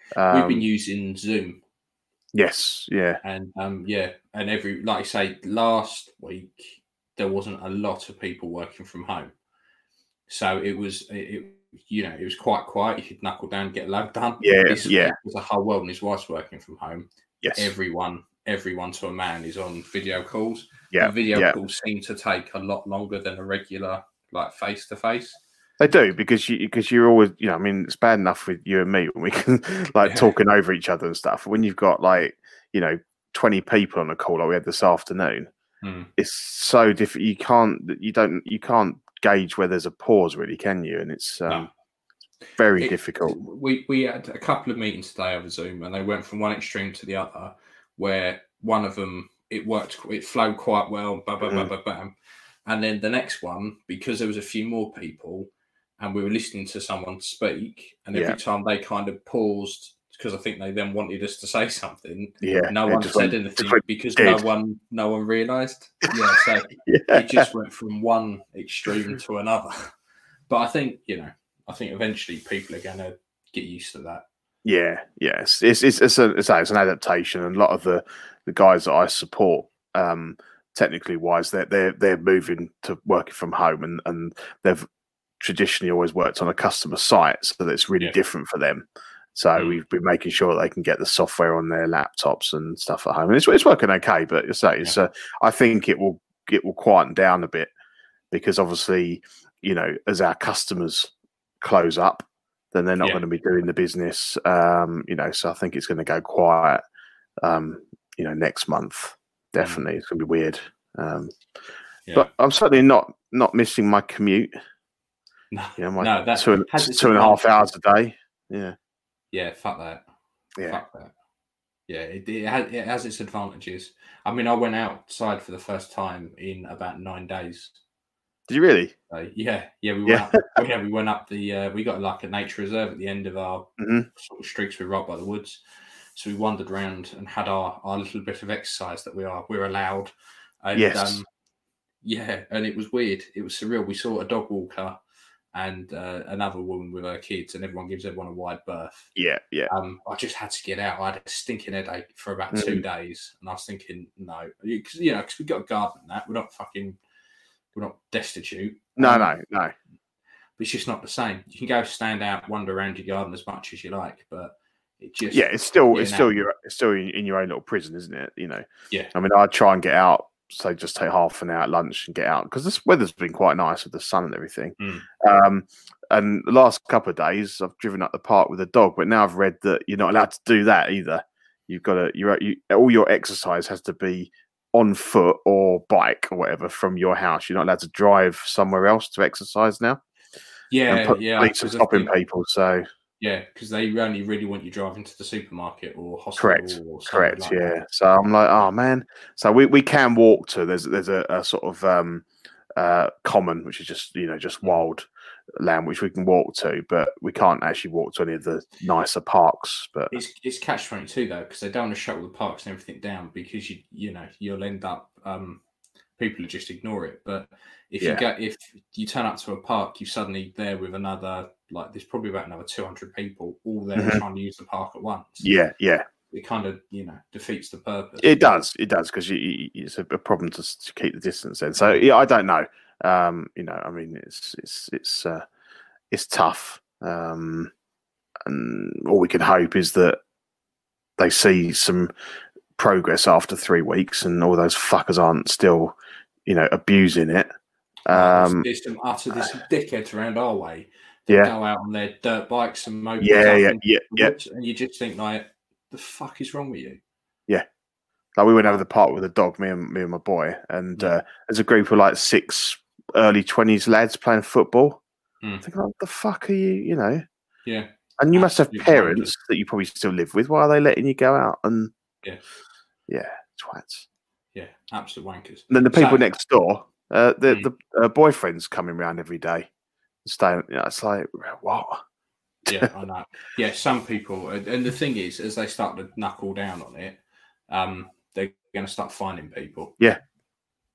We've Um, been using Zoom yes, yeah, and um yeah and every like i say last week there wasn't a lot of people working from home so it was it, it you know it was quite quiet you could knuckle down get lab done Yeah, This yeah. week was the whole world and his wife's working from home yes, everyone everyone to a man is on video calls yeah, The video yeah. calls seem to take a lot longer than a regular like face to face They do because you because you're always you know I mean it's bad enough with you and me when we can like Yeah. talking over each other and stuff. When you've got like you know twenty people on a call like we had this afternoon, Hmm. it's so different. You can't you don't you can't gauge where there's a pause really, can you? And it's um, very It- difficult. We we had a couple of meetings today over Zoom, and they went from one extreme to the other. Where one of them it worked, qu- it flowed quite well, bam, bam, Mm-hmm. bam, bam, bam, and then the next one because there was a few more people, and we were listening to someone speak, and every Yeah. time they kind of paused because I think they then wanted us to say something. Yeah, No it one just said went- anything went because dead. no one no one realised. Yeah, so yeah. it just went from one extreme to another. But I think you know, I think eventually people are going to get used to that. Yeah, yeah, it's it's it's, it's, a, it's, a- it's an adaptation, and a lot of the the guys that I support, um, technically wise, they're they're they're moving to working from home, and and they've traditionally always worked on a customer site, so that's really Yeah. different for them. So Mm. we've been making sure they can get the software on their laptops and stuff at home, and it's it's working okay. But it's like, it's uh, I think it will it will quieten down a bit because obviously, you know, as our customers close up, then they're not Yeah. going to be doing the business. Um, you know, so I think it's going to go quiet. Um, you know, next month definitely it's going to be weird. Um, Mm. Yeah. But I'm certainly not not missing my commute. no, You know, my No, that two, and- has its two and a half hours advantages. a day. Yeah, yeah, fuck that, yeah, fuck that. Yeah, it, it, has, it has its advantages. I mean, I went outside for the first time in about nine days. did you really? So, yeah, yeah, we went. Yeah. Up, yeah, we went up the. Uh, we got like a nature reserve at the end of our Mhm. sort of streaks. We're right by the woods, so we wandered around and had our our little bit of exercise that we are we're allowed. And, um, Yes. yeah, and it was weird. It was surreal. We saw a dog walker and uh, another woman with her kids, and everyone gives everyone a wide berth. Yeah, yeah, Um, I just had to get out. I had a stinking headache for about two Mm. days, and I was thinking, no, because you know, because we got a garden and that we're not fucking, we're not destitute. no, Um, no, no. but it's just not the same. You can go stand out, wander around your garden as much as you like, but it just Yeah, it's still yeah, it's no. still your it's still in, in your own little prison, isn't it? You know. Yeah. I mean, I try and get out, so just take half an hour at lunch and get out because this weather's been quite nice with the sun and everything. Mm. Um, and the last couple of days, I've driven up the park with a dog, but now I've read that you're not allowed to do that either. You've got to you're you, all your exercise has to be on foot or bike or whatever from your house. You're not allowed to drive somewhere else to exercise now. yeah, put- yeah, Police are 'cause I stopping think- people, so yeah, because they only really want you driving to the supermarket or hospital, Correct, or something Correct. like yeah. that. So I'm like, oh man. So we, we can walk to there's there's a, a sort of um uh common which is just you know just wild land which we can walk to, but we can't actually walk to any of the nicer parks. But It's it's catch twenty two though because they don't want to shut all the parks and everything down because you you know you'll end up um, people will just ignore it. But if Yeah. you go if you turn up to a park, you suddenly there with another like there's probably about another two hundred people all there Mhm. trying to use the park at once. yeah, yeah, it kind of you know defeats the purpose. it does, it does because you, you, it's a, a problem to, s- to keep the distance. Then, so yeah, I don't know. Um, you know, I mean, it's it's it's uh, it's tough. Um, and all we can hope is that they see some progress after three weeks and all those fuckers aren't still, you know, abusing it. Like, there's- Um, there's some utter there's some dickheads around our way that Yeah. go out on their dirt bikes and mopeds. Yeah, up yeah, and- yeah, yeah. And you just think like, the fuck is wrong with you? Like we went over the park with a dog, me and me and my boy, and Yeah. uh, there's a group of like six early twenties lads playing football. Hmm. Thinking, what the fuck are you? You know, Yeah. and you must have Absolutely horrendous. parents that you probably still live with. Why are they letting you go out and? Yeah. yeah, twats. Yeah, absolute wankers. And then the So- people next door, uh, the Hmm. the uh, boyfriends coming round every day, staying. You know, it's like what? yeah, I know. Yeah, some people, and and the thing is, as they start to knuckle down on it, um, they're going to start finding people. Yeah.